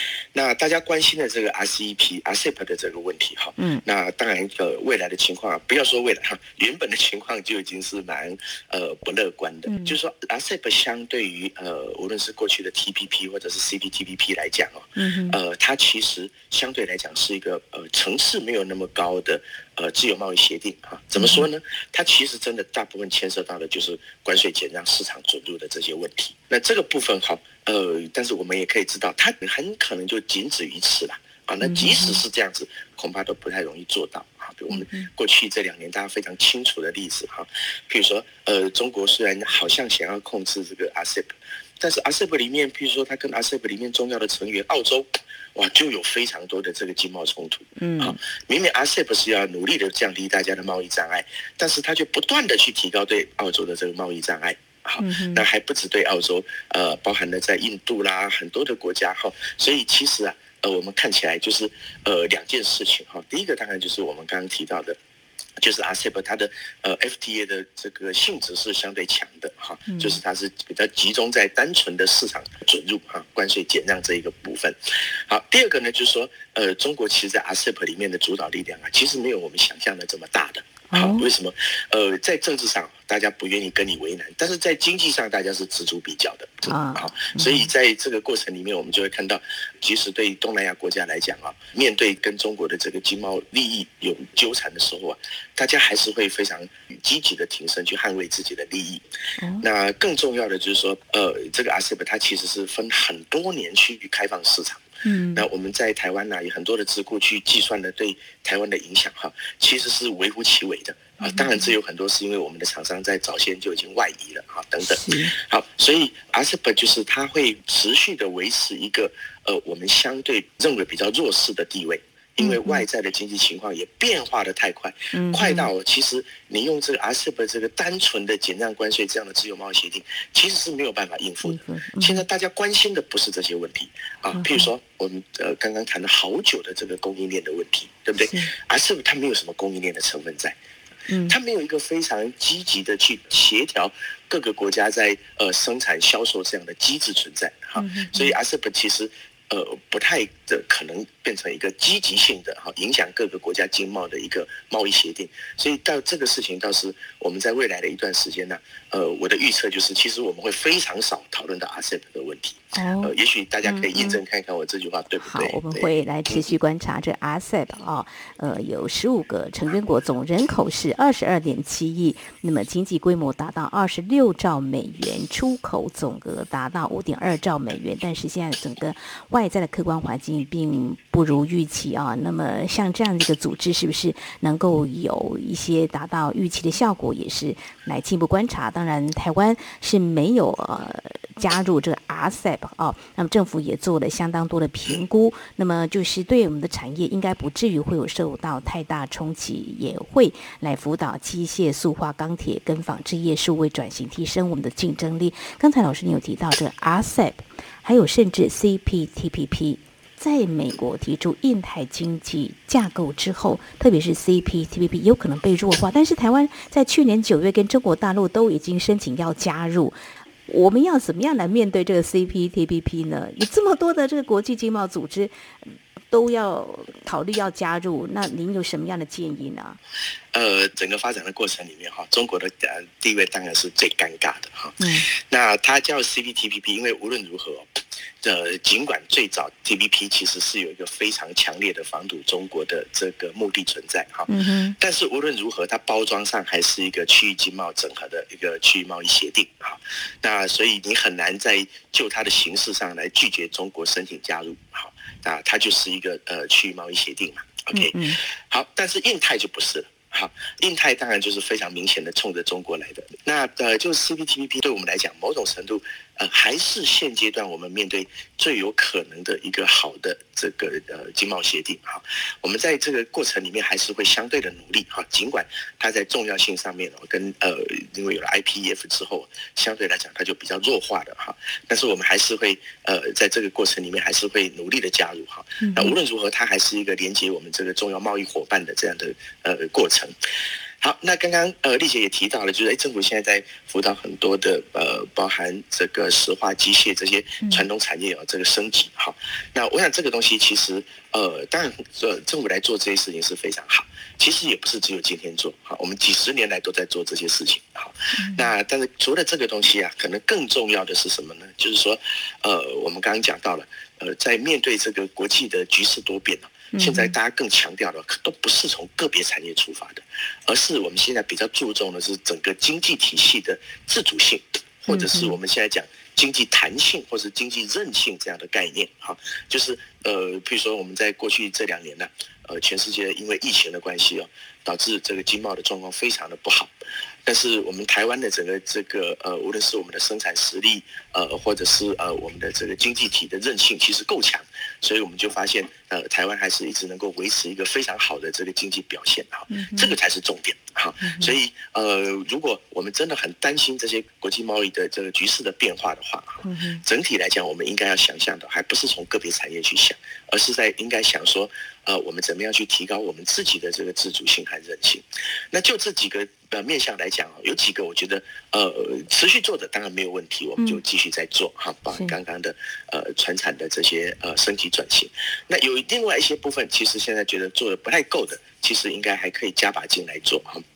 那大家关心的这个 RCEP、RCEP 的这个问题哈，嗯，那当然呃未来的情况，不要说未来哈，原本的情况就已经是蛮呃不乐观的。就是说 RCEP 相对于呃无论是过去的 TPP 或者是 CPTPP 来讲哦，嗯呃它其实相对来讲是一个呃层次没有那么高的呃自由贸易协定哈。怎么说呢？它其实真的大部分牵涉到的就是关税减让、市场准入的这些问题。那这个部分哈。呃，但是我们也可以知道，它很可能就仅止于此了啊。那即使是这样子，恐怕都不太容易做到啊。比如我们过去这两年大家非常清楚的例子哈，譬如说呃，中国虽然好像想要控制这个 ASEP，但是 ASEP 里面，譬如说它跟 ASEP 里面重要的成员澳洲，哇，就有非常多的这个经贸冲突。嗯，啊，明明 ASEP 是要努力的降低大家的贸易障碍，但是他就不断的去提高对澳洲的这个贸易障碍。好，那还不止对澳洲，呃，包含了在印度啦很多的国家哈，所以其实啊，呃，我们看起来就是呃两件事情哈。第一个当然就是我们刚刚提到的，就是 RCEP 它的呃 FTA 的这个性质是相对强的哈，就是它是比较集中在单纯的市场准入哈关税减让这一个部分。好，第二个呢就是说，呃，中国其实，在 ASEP 里面的主导力量啊，其实没有我们想象的这么大的。好，为什么？呃，在政治上大家不愿意跟你为难，但是在经济上大家是锱铢比较的啊。好，所以在这个过程里面，我们就会看到，即使对东南亚国家来讲啊，面对跟中国的这个经贸利益有纠缠的时候啊，大家还是会非常积极的挺身去捍卫自己的利益。那更重要的就是说，呃，这个 ASEP 它其实是分很多年去开放市场。嗯，那我们在台湾呢，有很多的智库去计算的对台湾的影响哈，其实是微乎其微的啊。当然，这有很多是因为我们的厂商在早先就已经外移了啊，等等。好，所以 ASEP 就是它会持续的维持一个呃，我们相对认为比较弱势的地位。因为外在的经济情况也变化的太快，快到其实你用这个 ASEP 这个单纯的减让关税这样的自由贸易协定，其实是没有办法应付的。现在大家关心的不是这些问题啊，譬如说我们呃刚刚谈了好久的这个供应链的问题，对不对？ASEP 它没有什么供应链的成分在，它没有一个非常积极的去协调各个国家在呃生产销售这样的机制存在哈，所以 ASEP 其实。呃，不太的可能变成一个积极性的哈，影响各个国家经贸的一个贸易协定，所以到这个事情倒是我们在未来的一段时间呢，呃，我的预测就是，其实我们会非常少讨论到 ASEP 的问题。哦，也许大家可以验证看看我这句话对不对？好，我们会来持续观察这 ASEP 啊，呃，有十五个成员国，总人口是二十二点七亿，那么经济规模达到二十六兆美元，出口总额达到五点二兆美元，但是现在整个外外在的客观环境并不如预期啊。那么像这样的一个组织，是不是能够有一些达到预期的效果，也是来进一步观察。当然，台湾是没有呃加入这个 ASEP。哦，那么政府也做了相当多的评估，那么就是对我们的产业应该不至于会有受到太大冲击，也会来辅导机械、塑化、钢铁跟纺织业数位转型，提升我们的竞争力。刚才老师你有提到这个 RCEP，还有甚至 CPTPP，在美国提出印太经济架构之后，特别是 CPTPP 有可能被弱化，但是台湾在去年九月跟中国大陆都已经申请要加入。我们要怎么样来面对这个 CPTPP 呢？有这么多的这个国际经贸组织都要考虑要加入，那您有什么样的建议呢？呃，整个发展的过程里面哈，中国的呃地位当然是最尴尬的哈。嗯。那它叫 CPTPP，因为无论如何。呃，尽管最早 TPP 其实是有一个非常强烈的防堵中国的这个目的存在哈，但是无论如何，它包装上还是一个区域经贸整合的一个区域贸易协定哈。那所以你很难在就它的形式上来拒绝中国申请加入好，那它就是一个呃区域贸易协定嘛。OK，好，但是印太就不是了。好，印太当然就是非常明显的冲着中国来的。那呃，就是 CPTPP 对我们来讲，某种程度。呃，还是现阶段我们面对最有可能的一个好的这个呃经贸协定哈，我们在这个过程里面还是会相对的努力哈，尽管它在重要性上面哦，跟呃因为有了 IPEF 之后，相对来讲它就比较弱化的哈，但是我们还是会呃在这个过程里面还是会努力的加入哈，那无论如何，它还是一个连接我们这个重要贸易伙伴的这样的呃过程。好，那刚刚呃丽姐也提到了，就是哎政府现在在辅导很多的呃包含这个石化、机械这些传统产业啊这个升级。好，那我想这个东西其实呃当然呃政府来做这些事情是非常好，其实也不是只有今天做，好，我们几十年来都在做这些事情。好，那但是除了这个东西啊，可能更重要的是什么呢？就是说呃我们刚刚讲到了呃在面对这个国际的局势多变啊。现在大家更强调的，都不是从个别产业出发的，而是我们现在比较注重的是整个经济体系的自主性，或者是我们现在讲经济弹性或是经济韧性这样的概念，哈，就是呃，譬如说我们在过去这两年呢，呃，全世界因为疫情的关系哦，导致这个经贸的状况非常的不好。但是我们台湾的整个这个呃，无论是我们的生产实力，呃，或者是呃我们的这个经济体的韧性，其实够强，所以我们就发现，呃，台湾还是一直能够维持一个非常好的这个经济表现哈，这个才是重点哈。所以呃，如果我们真的很担心这些国际贸易的这个局势的变化的话，整体来讲，我们应该要想象的，还不是从个别产业去想，而是在应该想说。呃，我们怎么样去提高我们自己的这个自主性和韧性？那就这几个呃面向来讲啊，有几个我觉得呃持续做的当然没有问题，我们就继续在做哈，把刚刚的呃传产的这些呃升级转型。那有另外一些部分，其实现在觉得做的不太够的，其实应该还可以加把劲来做哈。